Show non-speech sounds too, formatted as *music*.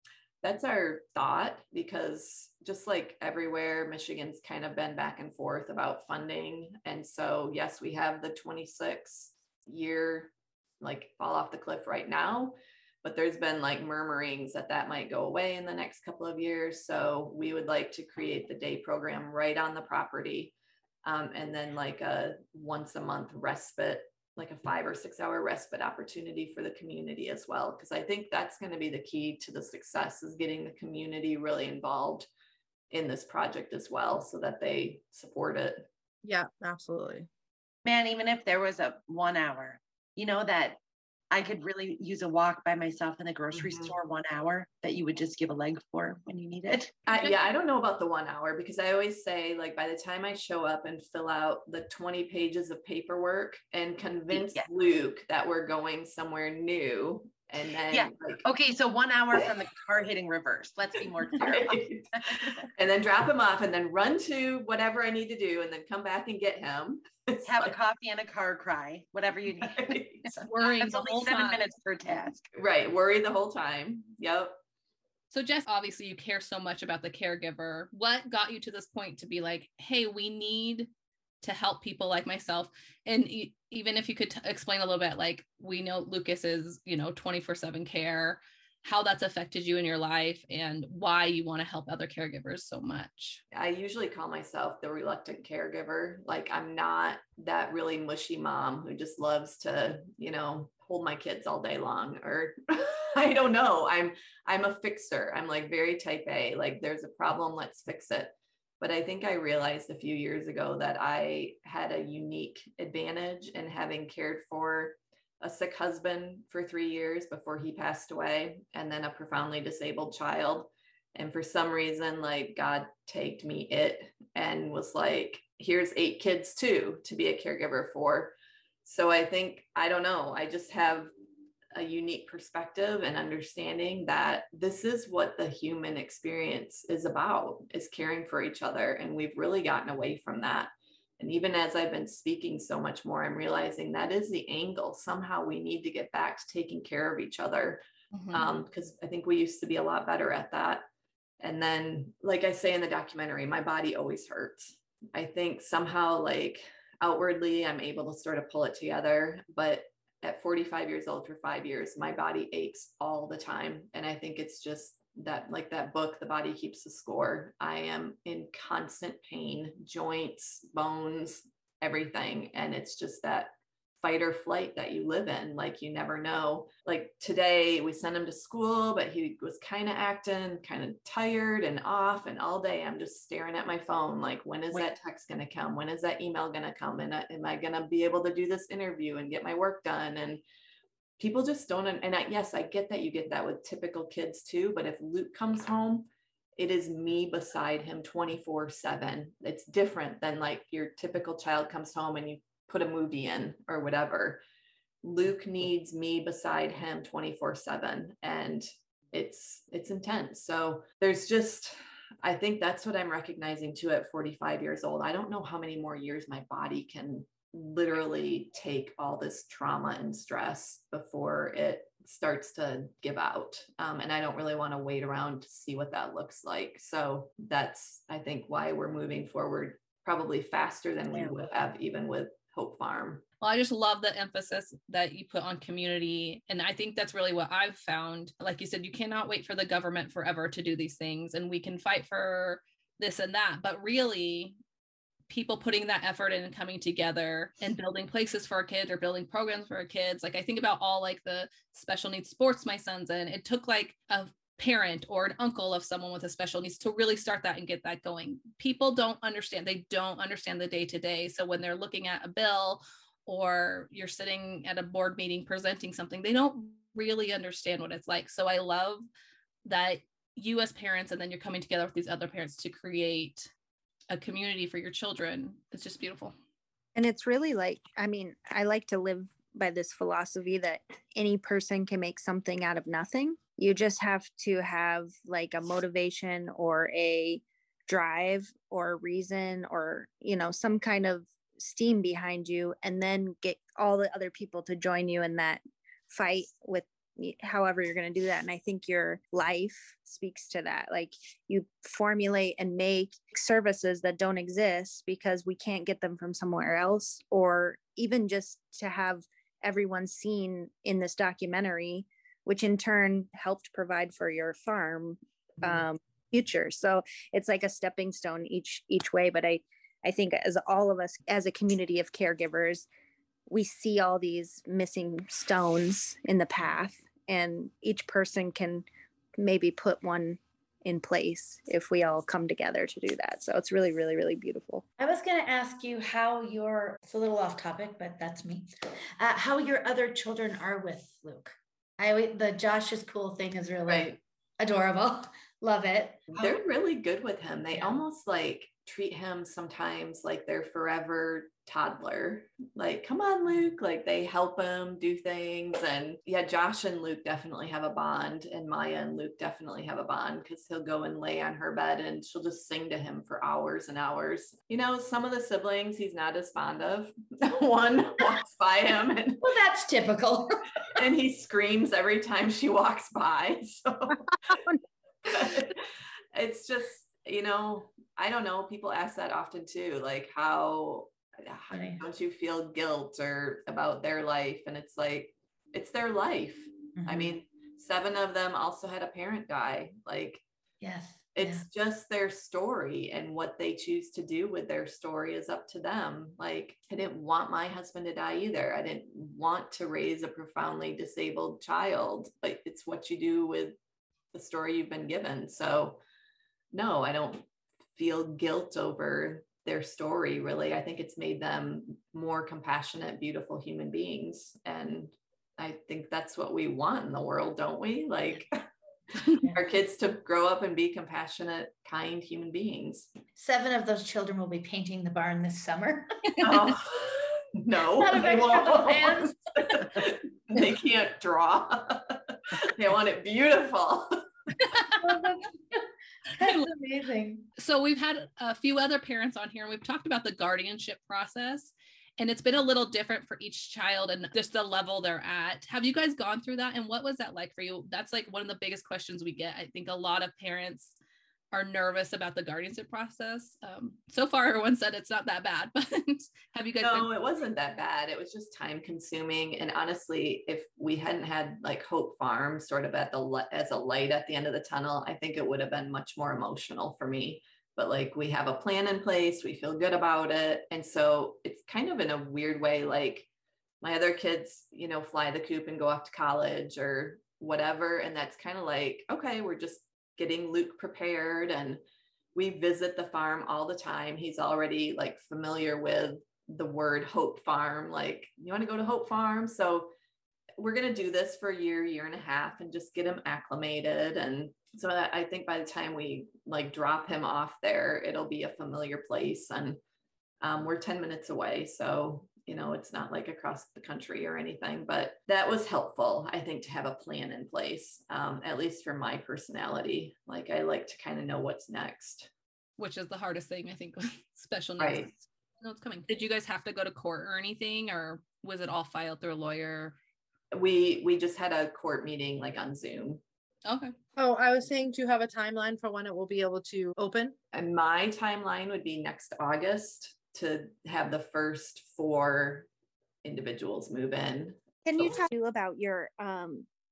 That's our thought because just like everywhere, Michigan's kind of been back and forth about funding. And so, yes, we have the 26 year like fall off the cliff right now, but there's been like murmurings that that might go away in the next couple of years. So, we would like to create the day program right on the property. Um, and then like a once a month respite like a five or six hour respite opportunity for the community as well because i think that's going to be the key to the success is getting the community really involved in this project as well so that they support it Yeah, absolutely. Man, even if there was a one hour, you know, that I could really use a walk by myself in the grocery Mhm. store one hour that you would just give a leg for when you need it. I, *laughs* yeah i don't know about the one hour because i always say like by the time i show up and fill out the 20 pages of paperwork and convince Yeah. luke that we're going somewhere new and then Yeah. like Okay, so one hour from the car hitting reverse. Let's be more *laughs* clear. Right. and then drop him off and then run to whatever I need to do and then come back and get him. *laughs* It's Have a coffee and a car cry, whatever you need. Right. *laughs* worrying That's the only whole seven time. minutes per task. right. Worry the whole time. Yep. So Jess, obviously you care so much about the caregiver. What got you to this point to be like, hey, we need to help people like myself? And even if you could t- explain a little bit, like we know Lucas is, you know, 24 seven care, how that's affected you in your life and why you want to help other caregivers so much. I usually call myself the reluctant caregiver. Like I'm not that really mushy mom who just loves to, you know, hold my kids all day long or *laughs* I don't know. I'm I'm a fixer. I'm like very type A. Like there's a problem, let's fix it. But I think I realized a few years ago that I had a unique advantage in having cared for a sick husband for 3 years before he passed away and then a profoundly disabled child. And for some reason like god taked me it and was like here's eight kids too to be a caregiver for. So i think i don't know i just have a unique perspective and understanding that this is what the human experience is about is caring for each other and we've really gotten away from that. And even as i've been speaking so much more i'm realizing that is the angle. Somehow we need to get back to taking care of each other Mhm. um because i think we used to be a lot better at that. And then like i say in the documentary my body always hurts. I think somehow like outwardly i'm able to sort of pull it together but at 45 years old for five years my body aches all the time. And i think it's just that like that book the body keeps the score i am in constant pain joints bones everything. And it's just that fight or flight that you live in. Like you never know. Like today we sent him to school, but he was kind of acting kind of tired and off. And all day I'm just staring at my phone. Like, when is Wait. that text going to come? When is that email going to come? And uh, am I going to be able to do this interview and get my work done? And people just don't and I, yes i get that you get that with typical kids too but if luke comes home it is me beside him 24 7 it's different than like your typical child comes home and you put a movie in or whatever. Luke needs me beside him 24 7 and it's it's intense. So there's just i think that's what i'm recognizing too at 45 years old. I don't know how many more years my body can literally take all this trauma and stress before it starts to give out. Um, and I don't really want to wait around to see what that looks like. So that's, I think, why we're moving forward probably faster than we would have even with Hope Farm. Well, I just love the emphasis that you put on community. And I think that's really what I've found. Like you said, you cannot wait for the government forever to do these things, and we can fight for this and that. But really, people putting that effort in and coming together and building places for our kids or building programs for our kids. Like I think about all like the special needs sports my son's in. It took like a parent or an uncle of someone with a special needs to really start that and get that going. People don't understand. They don't understand the day to day. So when they're looking at a bill or you're sitting at a board meeting presenting something, they don't really understand what it's like. So I love that you as parents and then you're coming together with these other parents to create a community for your children it's just beautiful and it's really like i mean i like to live by this philosophy that any person can make something out of nothing you just have to have like a motivation or a drive or a reason or you know some kind of steam behind you and then get all the other people to join you in that fight with however you're going to do that. And i think your life speaks to that. Like you formulate and make services that don't exist because we can't get them from somewhere else or even just to have everyone seen in this documentary which in turn helped provide for your farm mm-hmm. um, future so it's like a stepping stone each each way but i i think as all of us as a community of caregivers we see all these missing stones in the path and each person can maybe put one in place if we all come together to do that. So it's really, really, really beautiful. I was going to ask you how your, it's a little off topic, but that's me, uh, how your other children are with Luke. I, the Josh is cool thing is really right. adorable. *laughs* Love it. They're um, really good with him. They almost like treat him sometimes like they're forever toddler. Like, come on, Luke. Like they help him do things. And yeah, Josh and Luke definitely have a bond. And Maya and Luke definitely have a bond because he'll go and lay on her bed and she'll just sing to him for hours and hours. You know, some of the siblings he's not as fond of. *laughs* One walks by him and well, that's typical. *laughs* and he screams every time she walks by. *laughs* So oh, it's just, you know, I don't know. People ask that often too, like how Funny. don't you feel guilt or about their life? And it's like, it's their life. Mm-hmm. I mean, seven of them also had a parent die. Like, yes, it's yeah. just their story, and what they choose to do with their story is up to them. Like, I didn't want my husband to die either. I didn't want to raise a profoundly disabled child, but it's what you do with the story you've been given. So, no, I don't feel guilt over their story really. I think it's made them more compassionate beautiful human beings. And i think that's what we want in the world don't we? Like *laughs* our kids to grow up and be compassionate kind human beings. Seven of those children will be painting the barn this summer. Oh, *laughs* no they, won't. *laughs* they can't draw. They want it beautiful That's *laughs* amazing. So we've had a few other parents on here and we've talked about the guardianship process and it's been a little different for each child and just the level they're at. Have you guys gone through that and what was that like for you? That's like one of the biggest questions we get. I think a lot of parents are nervous about the guardianship process. Um, so far, everyone said it's not that bad, *laughs* but have you guys? No, been- it wasn't that bad. It was just time consuming. And honestly, if we hadn't had like Hope Farm sort of at the as a light at the end of the tunnel, I think it would have been much more emotional for me. But like we have a plan in place, we feel good about it, and so it's kind of in a weird way like my other kids, you know, fly the coop and go off to college or whatever, and that's kind of like okay, we're just getting Luke prepared and we visit the farm all the time. He's already like familiar with the word Hope Farm. Like, you want to go to Hope Farm? So we're going to do this for a year, year and a half and just get him acclimated. And so I think by the time we like drop him off there, it'll be a familiar place. And um, we're 10 minutes away. So, you know, it's not like across the country or anything, but that was helpful, I think, to have a plan in place, um, at least for my personality. Like I like to kind of know what's next. Which is the hardest thing, I think, with *laughs* special needs. Right. No, it's coming. Did you guys have to go to court or anything, or was it all filed through a lawyer? We we just had a court meeting like on Zoom. Okay. Oh, I was saying, do you have a timeline for when it will be able to open? And my timeline would be next August to have the first four individuals move in. Can you talk to about your um,